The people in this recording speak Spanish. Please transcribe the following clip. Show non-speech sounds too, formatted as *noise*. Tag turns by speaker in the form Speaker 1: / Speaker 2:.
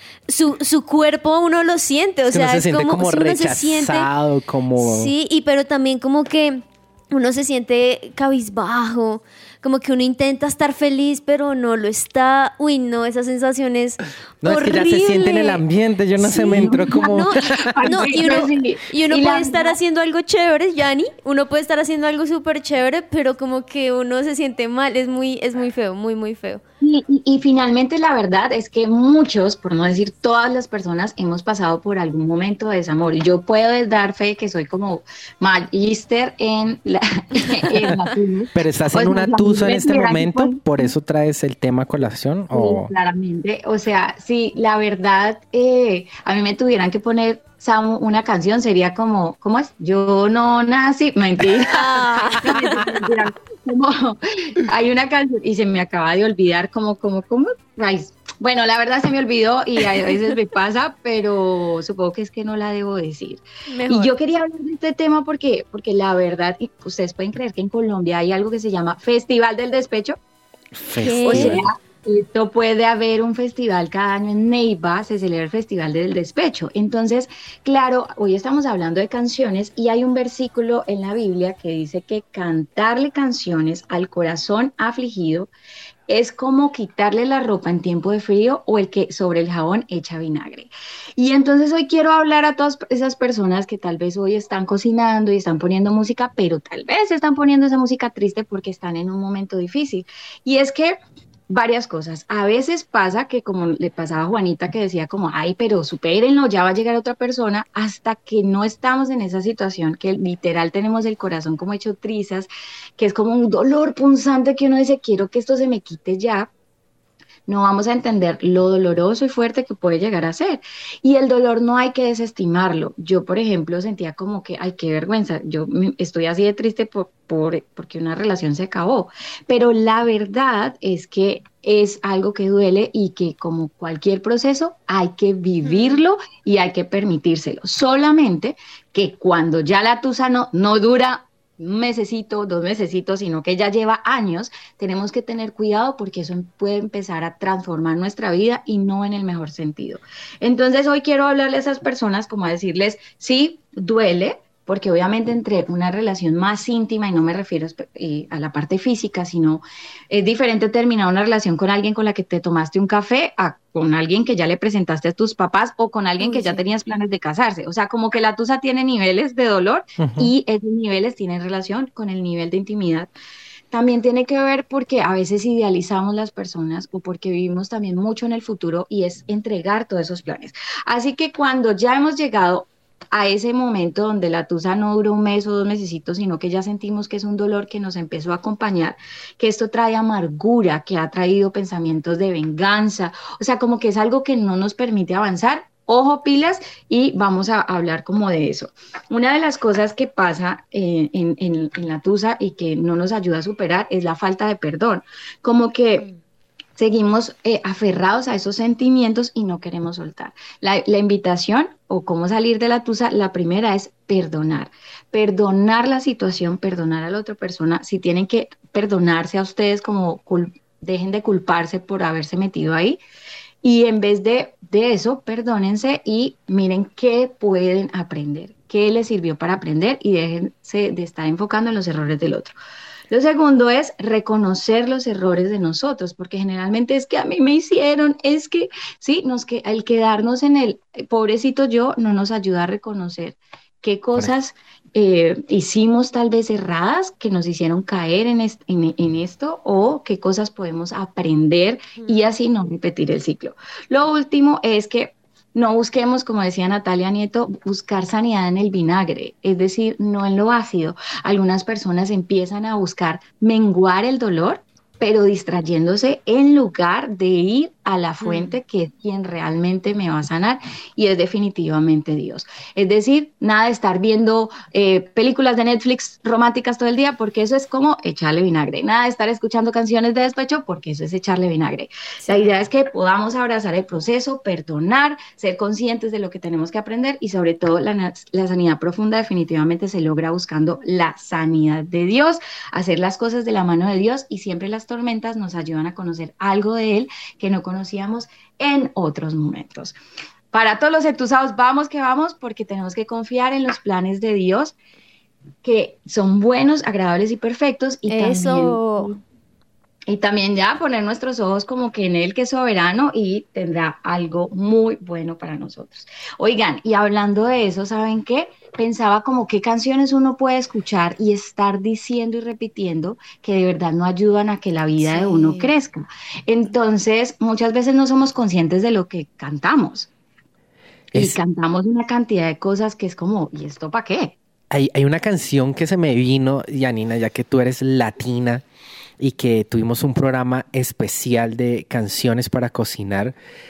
Speaker 1: su, su cuerpo uno lo siente, o
Speaker 2: Es que uno
Speaker 1: sea,
Speaker 2: se
Speaker 1: es como,
Speaker 2: como
Speaker 1: si uno se siente
Speaker 2: como...
Speaker 1: Sí, y pero también como que uno se siente cabizbajo, como que uno intenta estar feliz, pero no lo está. Uy, no, esa sensación
Speaker 2: No, es que ya se siente en el ambiente, yo no sé, me entró como...
Speaker 1: No, *laughs* no, y uno, y uno
Speaker 3: Y
Speaker 1: puede
Speaker 3: la-
Speaker 1: estar haciendo algo chévere, Yanni, uno puede estar haciendo algo súper chévere, pero como que uno se siente mal, es muy, es muy feo, muy, muy feo.
Speaker 3: Y, y, finalmente la verdad es que muchos, por no decir todas las personas, hemos pasado por algún momento de desamor. Y yo puedo dar fe que soy como magister en la... *laughs* *laughs*
Speaker 2: Pero estás en una tusa en este momento, por eso traes el tema colación.
Speaker 3: ¿o? claramente, o sea, si la verdad, eh, a mí me tuvieran que poner Samu, una canción sería como, ¿cómo es? Yo no nací, mentira. *laughs* hay una canción y se me acaba de olvidar como, como, como, bueno, la verdad se me olvidó y a veces me pasa, pero supongo que es que no la debo decir. Y yo quería hablar de este tema porque, porque la verdad, y ustedes pueden creer que en Colombia hay algo que se llama Festival del Despecho. Festival. Esto puede haber un festival cada año en Neiva, se celebra el Festival del Despecho. Entonces, claro, hoy estamos hablando de canciones y hay un versículo en la Biblia que dice que cantarle canciones al corazón afligido es como quitarle la ropa en tiempo de frío o el que sobre el jabón echa vinagre. Y entonces hoy quiero hablar a todas esas personas que tal vez hoy están cocinando y están poniendo música, pero tal vez están poniendo esa música triste porque están en un momento difícil. Y es que varias cosas. A veces pasa que como le pasaba a Juanita que decía como, ay, pero supérenlo, ya va a llegar otra persona, hasta que no estamos en esa situación, que literal tenemos el corazón como hecho trizas, que es como un dolor punzante que uno dice, quiero que esto se me quite ya, no vamos a entender lo doloroso y fuerte que puede llegar a ser. Y el dolor no hay que desestimarlo. Yo, por ejemplo, sentía como que, ay, qué vergüenza, yo estoy así de triste por, porque una relación se acabó. Pero la verdad es que es algo que duele y que como cualquier proceso hay que vivirlo y hay que permitírselo. Solamente que cuando ya la tusa no, no dura mesecito, dos mesecitos, sino que ya lleva años, tenemos que tener cuidado porque eso puede empezar a transformar nuestra vida y no en el mejor sentido. Entonces hoy quiero hablarle a esas personas como a decirles, sí, duele, porque obviamente entre una relación más íntima, y no me refiero a la parte física, sino es diferente terminar una relación con alguien con la que te tomaste un café a con alguien que ya le presentaste a tus papás o con alguien que ya tenías planes de casarse. O sea, como que la tusa tiene niveles de dolor y esos niveles tienen relación con el nivel de intimidad. También tiene que ver porque a veces idealizamos las personas o porque vivimos también mucho en el futuro y es entregar todos esos planes. Así que cuando ya hemos llegado a ese momento donde la tusa no duró un mes o dos meses, sino que ya sentimos que es un dolor que nos empezó a acompañar, que esto trae amargura, que ha traído pensamientos de venganza, o sea, como que es algo que no nos permite avanzar. Ojo pilas y vamos a hablar como de eso. Una de las cosas que pasa eh, en, en la tusa y que no nos ayuda a superar es la falta de perdón. Como que seguimos eh, aferrados a esos sentimientos y no queremos soltar. La, invitación o cómo salir de la tusa, la primera es perdonar. Perdonar la situación, perdonar a la otra persona. Si tienen que perdonarse a ustedes, como dejen de culparse por haberse metido ahí. Y en vez de, de eso, perdónense y miren qué pueden aprender, qué les sirvió para aprender y déjense de estar enfocando en los errores del otro. Lo segundo es reconocer los errores de nosotros, porque generalmente es que a mí me hicieron, es que, sí, nos que, el quedarnos en el pobrecito yo no nos ayuda a reconocer qué cosas eh, hicimos tal vez erradas que nos hicieron caer en, en, esto o qué cosas podemos aprender y así no repetir el ciclo. Lo último es que no busquemos, como decía Natalia Nieto, buscar sanidad en el vinagre, es decir, no en lo ácido. Algunas personas empiezan a buscar menguar el dolor, pero distrayéndose en lugar de ir a la fuente mm. que es quien realmente me va a sanar y es definitivamente Dios. Es decir, nada de estar viendo eh, películas de Netflix románticas todo el día porque eso es como echarle vinagre. Nada de estar escuchando canciones de despecho porque eso es echarle vinagre. La idea es que podamos abrazar el proceso, perdonar, ser conscientes de lo que tenemos que aprender y sobre todo la, la sanidad profunda definitivamente se logra buscando la sanidad de Dios, hacer las cosas de la mano de Dios y siempre las tormentas nos ayudan a conocer algo de Él que no conocíamos en otros momentos. Para todos los entusiasmados, vamos que vamos, porque tenemos que confiar en los planes de Dios, que son buenos, agradables y perfectos. Y
Speaker 1: Eso.
Speaker 3: Y también ya poner nuestros ojos como que en Él que es soberano y tendrá algo muy bueno para nosotros. Oigan, y hablando de eso, ¿saben qué? Pensaba como qué canciones uno puede escuchar y estar diciendo y repitiendo que de verdad no ayudan a que la vida de uno crezca. Entonces, muchas veces no somos conscientes de lo que cantamos. Y cantamos una cantidad de cosas que es como, ¿y esto para qué?
Speaker 2: Hay, hay una canción que se me vino, Yanina, ya que tú eres latina y que tuvimos un programa especial de canciones para cocinar,